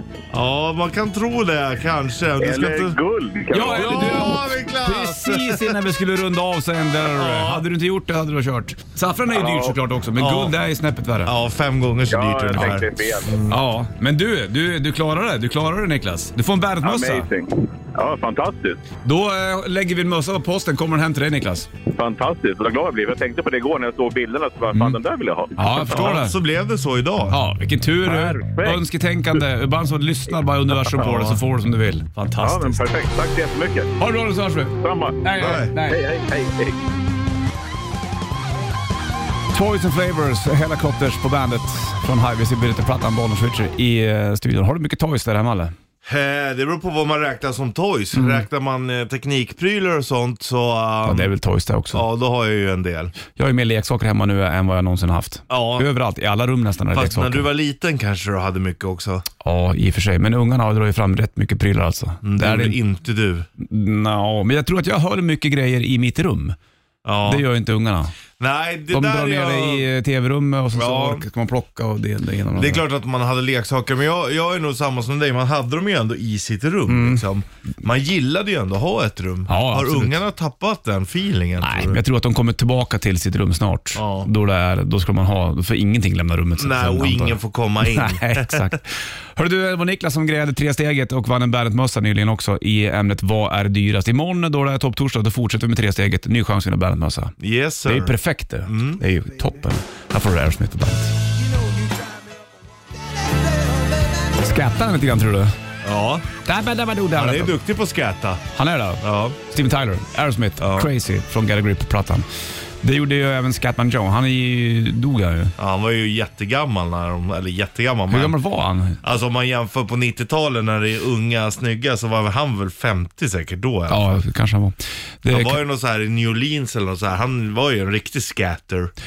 Ja, man kan tro det kanske. Du ska Eller inte... guld. Kan Ja, vara. eller Ja, du. Niklas! Precis innan vi skulle runda av sen där. Hade du inte gjort det hade du kört. Saffran är ju dyrt såklart också, men Ja. guld är ju snäppet värre. Ja. Ja, fem gånger så ja, dyrt jag ungefär. tänkte fel. men du, du, du klarar det. Du klarar det Niklas. Du får en Bernt-mössa. Amazing. Ja, fantastiskt. Då eh, lägger vi en mössa på posten. Kommer den hem till dig Niklas? Fantastiskt. Vad glad jag blev. Jag tänkte på det igår när jag såg bilderna. Så bara, fan, den där vill jag ha. Mm. Ja, jag förstår Ja, det. så blev det så idag. Ja, vilken tur du Perfekt. Önsketänkande. Ibland så lyssnar bara universum på det så får du som du vill. Ja, men Fantastiskt. perfekt. Tack så jättemycket. Ha det bra nu så hörs vi. Samma. Nej, nej, Hej, nej. hej, hej. hej. Toys and Flavors, Helicopters på bandet från Highways i Birteplattan, Bollnäs Switcher i eh, studion. Har du mycket toys där hemma eller? Eh, Det beror på vad man räknar som toys. Räknar man eh, teknikprylar och sånt så... Mm. Ja, ehm, det är väl toys där också. Ja, då har jag ju en del. Jag har ju mer leksaker hemma nu än vad jag någonsin haft. Ja. Överallt, i alla rum nästan är det Fast när leksaker. du var liten kanske du hade mycket också. Ja, i och för sig. Men ungarna har dragit fram rätt mycket prylar alltså. Mm, Det är är inte- inte du. Nja, men jag tror att jag höll mycket grejer i mitt rum. Ja. Det gör ju inte ungarna. Nej, det De där drar ner jag... det i eh, tv-rummet och sen Ja. så ska man plocka och det, det ena och Det andra. är klart att man hade leksaker, men jag, jag är nog samma som dig. Man hade dem ju ändå i sitt rum. Liksom. Man gillade ju ändå att ha ett rum. Mm. Ja, Har absolut. ungarna tappat den feelingen? Nej, tror men du? jag tror att de kommer tillbaka till sitt rum snart. Ja. Då, det är, då ska man ha, då får ingenting lämna rummet. sen- sen, Nej, och antar jag. ingen får komma in. Nej, exakt. Hörru du, det var Niklas som grejade tre steget och vann en Bandet-mössa nyligen också i ämnet Vad är dyrast? Imorgon då det är topptorsdag, då fortsätter vi med tre steget. Ny chans att vinna Bandet-mössa. Yes Det sir. är ju perfekt. effekter. Mm. Det är ju toppen. Här får du Aerosmith på bandet. Skrattar han lite grann tror du? Ja, han är Han duktig på att skäta. Han är det? Ja. Steven Tyler, Aerosmith, Ja. Crazy från Get a Grip-plattan. Det gjorde ju även Scatman Joe. Han är ju, dog han ju. Ja, Han var ju jättegammal när de, eller jättegammal Hur men. gammal var han? Alltså om man jämför på 90-talet när det är unga snygga så var väl han väl 50 säkert då. eller? Ja, kanske han var. Det, Han var ju någon så här i New Orleans eller något så här. Han var ju en riktig scatter.